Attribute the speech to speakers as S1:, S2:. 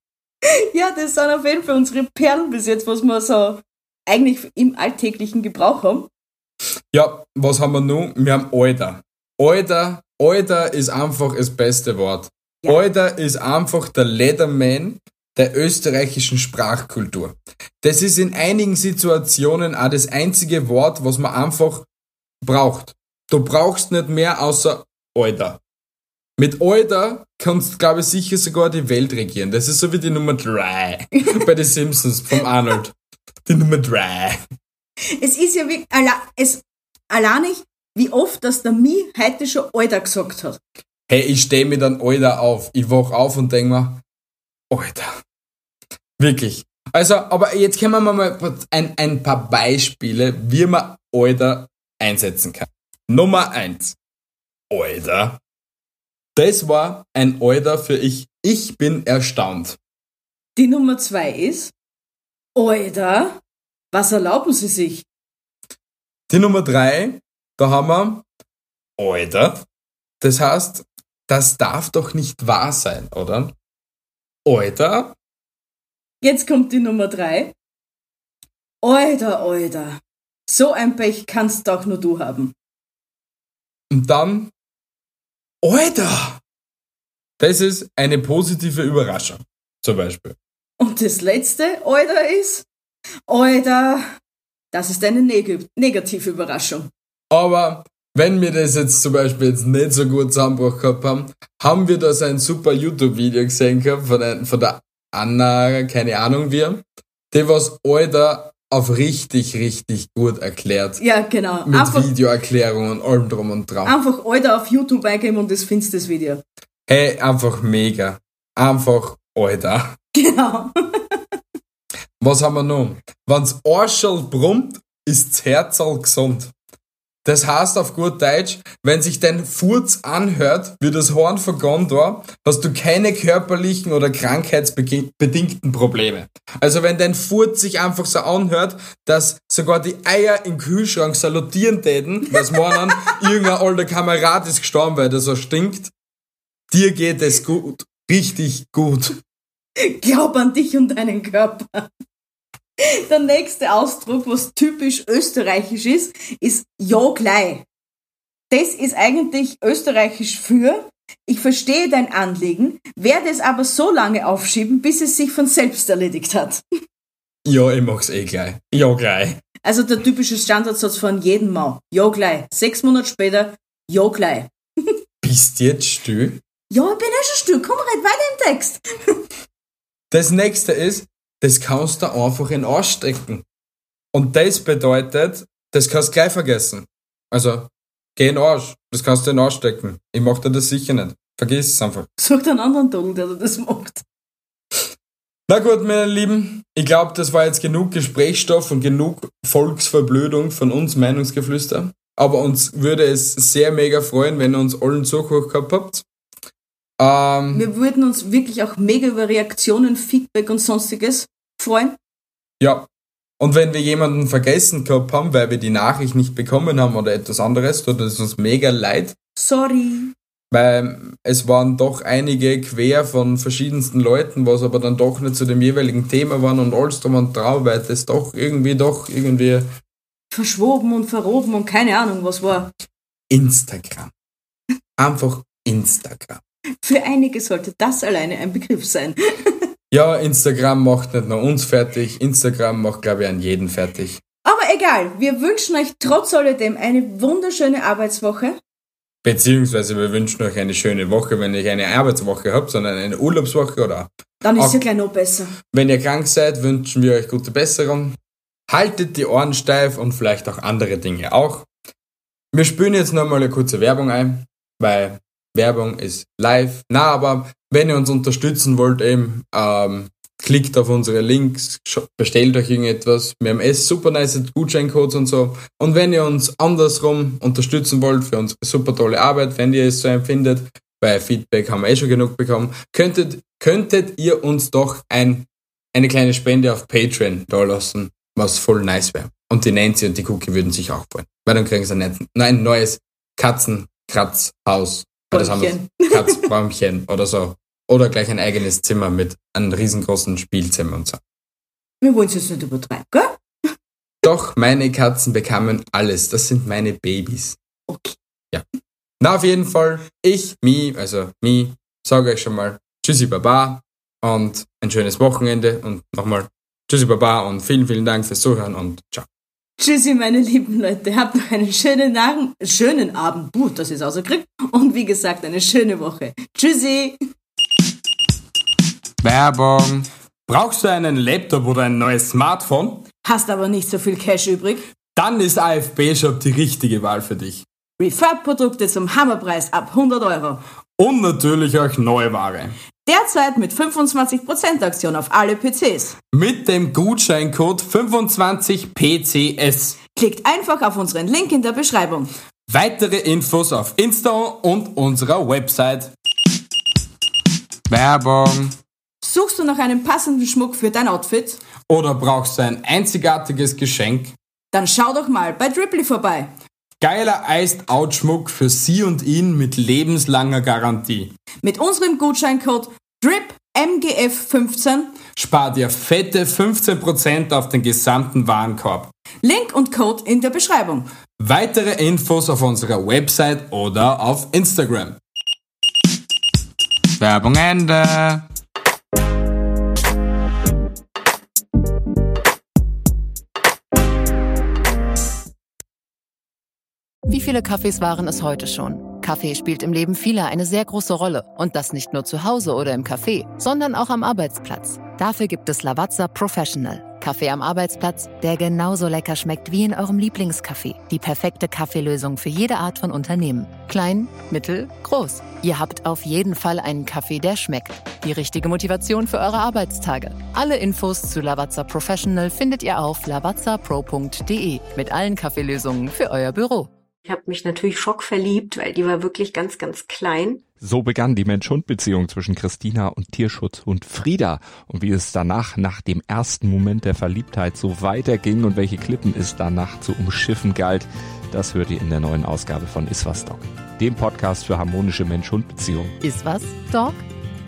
S1: Ja, das sind auf jeden Fall unsere Perlen bis jetzt, was wir so eigentlich im alltäglichen Gebrauch haben.
S2: Ja, was haben wir nun? Wir haben Alter. Alter, Alter ist einfach das beste Wort.
S1: Ja.
S2: Alter ist einfach der Leatherman der österreichischen Sprachkultur. Das ist in einigen Situationen auch das einzige Wort, was man einfach braucht. Du brauchst nicht mehr außer Alter. Mit Alter kannst, glaube ich, sicher sogar die Welt regieren. Das ist so wie die Nummer 3 bei den Simpsons vom Arnold. Die Nummer 3.
S1: Es ist ja wirklich, alla, es, allein nicht, wie oft das der Mi heute schon Alter gesagt hat.
S2: Hey, ich stehe mit einem Alter auf. Ich wach auf und denk mir, Alter. Wirklich. Also, aber jetzt können wir mal ein, ein paar Beispiele, wie man Alter einsetzen kann. Nummer eins, Alter. Das war ein Alter für ich. Ich bin erstaunt.
S1: Die Nummer zwei ist, Alter, was erlauben Sie sich?
S2: Die Nummer drei, da haben wir Alter. Das heißt, das darf doch nicht wahr sein, oder? Alter,
S1: Jetzt kommt die Nummer drei. Alter, Alter, so ein Pech kannst doch nur du haben.
S2: Und dann, Alter! Das ist eine positive Überraschung, zum Beispiel.
S1: Und das letzte Alter ist, Alter, das ist eine neg negative Überraschung.
S2: Aber wenn wir das jetzt zum Beispiel jetzt nicht so gut zusammengebracht gehabt haben, haben wir da so ein super YouTube-Video gesehen gehabt von, ein, von der Anna, keine Ahnung wir, die was Alter auf richtig, richtig gut erklärt.
S1: Ja, genau.
S2: Mit
S1: Einfach,
S2: Videoerklärungen und allem drum und dran.
S1: einfach Alter auf YouTube eingeben und das findest das Video.
S2: Hey, Äh, einfach mega. Einfach Alter.
S1: Genau.
S2: Was haben wir noch? Wenn's Arschel brummt, ist's Herzl gesund. Das heißt auf gut Deutsch, wenn sich dein Furz anhört, wie das Horn von Gondor, hast du keine körperlichen oder krankheitsbedingten Probleme. Also wenn dein Furz sich einfach so anhört, dass sogar die Eier im Kühlschrank salutieren täten, was morgen irgendein alter Kamerad ist gestorben, weil der so stinkt, dir geht es gut. Richtig gut.
S1: Glaub an dich und deinen Körper. Der nächste Ausdruck, was typisch österreichisch ist, ist ja gleich. Das ist eigentlich österreichisch für ich verstehe dein Anliegen, werde es aber so lange aufschieben, bis es sich von selbst erledigt hat.
S2: Ja, ich mach's eh gleich. Ja, gleich.
S1: Also der typische Standardsatz von jedem Mann. Ja gleich. Sechs Monate später, ja gleich.
S2: Bist jetzt still?
S1: Ja, ich bin eh schon still. Komm, red weiter im Text.
S2: Das nächste ist, das kannst du einfach in den Arsch stecken. Und das bedeutet, das kannst du gleich vergessen. Also, geh in den Arsch. Das kannst du in den Arsch stecken. Ich mach dir das sicher nicht. Vergiss es einfach.
S1: Such einen anderen Todel, der dir das macht.
S2: Na gut, meine Lieben, ich glaube, das war jetzt genug Gesprächsstoff und genug Volksverblödung von uns Meinungsgeflüster. Aber uns würde es sehr mega freuen, wenn ihr uns allen Zuhörer gehabt habt. Ähm,
S1: Wir würden uns wirklich auch mega über Reaktionen, Feedback und sonstiges freuen.
S2: Ja. Und wenn wir jemanden vergessen gehabt haben, weil wir die Nachricht nicht bekommen haben oder etwas anderes, tut es uns mega leid,
S1: Sorry.
S2: weil es waren doch einige quer von verschiedensten Leuten, was aber dann doch nicht zu dem jeweiligen Thema waren und alles drum und dran, weil das doch irgendwie, doch irgendwie
S1: Verschwoben und verroben und keine Ahnung, was war.
S2: Instagram. Einfach Instagram.
S1: Für einige sollte das alleine ein Begriff sein.
S2: Ja, Instagram macht nicht nur uns fertig, Instagram macht, glaube ich, an jeden fertig.
S1: Aber egal, wir wünschen euch trotz alledem eine wunderschöne Arbeitswoche.
S2: Beziehungsweise wir wünschen euch eine schöne Woche, wenn ihr keine Arbeitswoche habt, sondern eine Urlaubswoche oder
S1: Dann ist ja
S2: Auch-
S1: gleich noch besser.
S2: Wenn ihr krank seid, wünschen wir euch gute Besserung. Haltet die Ohren steif und vielleicht auch andere Dinge auch. Wir spülen jetzt nochmal eine kurze Werbung ein, weil Werbung ist live. Na, aber wenn ihr uns unterstützen wollt, eben, ähm, Klickt auf unsere Links, bestellt euch irgendetwas. Wir haben echt super nice Gutscheincodes und so. Und wenn ihr uns andersrum unterstützen wollt für unsere super tolle Arbeit, wenn ihr es so empfindet, bei Feedback haben wir eh schon genug bekommen, könntet, könntet ihr uns doch ein, eine kleine Spende auf Patreon dalassen, was voll nice wäre. Und die Nancy und die Cookie würden sich auch freuen. Weil dann kriegen sie ein, netten- nein, ein neues Katzenkratzhaus. Weil Das haben wir Katzbäumchen oder so. Oder gleich ein eigenes Zimmer mit einem riesengroßen Spielzimmer und so.
S1: Wir wollen es jetzt nicht übertreiben, gell?
S2: Doch meine Katzen bekamen alles. Das sind meine Babys.
S1: Okay.
S2: Ja. Na, auf jeden Fall, ich, Mi, also Mi, sage euch schon mal Tschüssi Baba und ein schönes Wochenende und nochmal Tschüssi Baba und vielen, vielen Dank fürs Zuhören und ciao.
S1: Tschüssi, meine lieben Leute. Habt noch einen schönen, Nagen, schönen Abend. Buh, das ist ausgekriegt. Und wie gesagt, eine schöne Woche. Tschüssi.
S2: Werbung. Brauchst du einen Laptop oder ein neues Smartphone?
S1: Hast aber nicht so viel Cash übrig?
S2: Dann ist AFB Shop die richtige Wahl für dich.
S1: Refurb-Produkte zum Hammerpreis ab 100 Euro.
S2: Und natürlich auch Neuware.
S1: Derzeit mit 25% Aktion auf alle PCs.
S2: Mit dem Gutscheincode 25PCS.
S1: Klickt einfach auf unseren Link in der Beschreibung.
S2: Weitere Infos auf Insta und unserer Website. Werbung.
S1: Suchst du noch einen passenden Schmuck für dein Outfit?
S2: Oder brauchst du ein einzigartiges Geschenk?
S1: Dann schau doch mal bei Dripply vorbei.
S2: Geiler Iced-Out-Schmuck für Sie und ihn mit lebenslanger Garantie.
S1: Mit unserem Gutscheincode DRIPMGF15
S2: Spar dir fette 15% auf den gesamten Warenkorb.
S1: Link und Code in der Beschreibung.
S2: Weitere Infos auf unserer Website oder auf Instagram. Werbung Ende.
S3: Wie viele Kaffees waren es heute schon? Kaffee spielt im Leben vieler eine sehr große Rolle. Und das nicht nur zu Hause oder im Café, sondern auch am Arbeitsplatz. Dafür gibt es Lavazza Professional. Kaffee am Arbeitsplatz, der genauso lecker schmeckt wie in eurem Lieblingskaffee. Die perfekte Kaffeelösung für jede Art von Unternehmen. Klein, mittel, groß. Ihr habt auf jeden Fall einen Kaffee, der schmeckt. Die richtige Motivation für eure Arbeitstage. Alle Infos zu Lavazza Professional findet ihr auf lavazzapro.de mit allen Kaffeelösungen für euer Büro.
S4: Ich habe mich natürlich schockverliebt, weil die war wirklich ganz, ganz klein.
S5: So begann die Mensch-Hund-Beziehung zwischen Christina und Tierschutz und Frieda. Und wie es danach, nach dem ersten Moment der Verliebtheit, so weiterging und welche Klippen es danach zu umschiffen galt, das hört ihr in der neuen Ausgabe von Iswas Dog, dem Podcast für harmonische Mensch-Hund-Beziehungen.
S3: Ist was, Dog?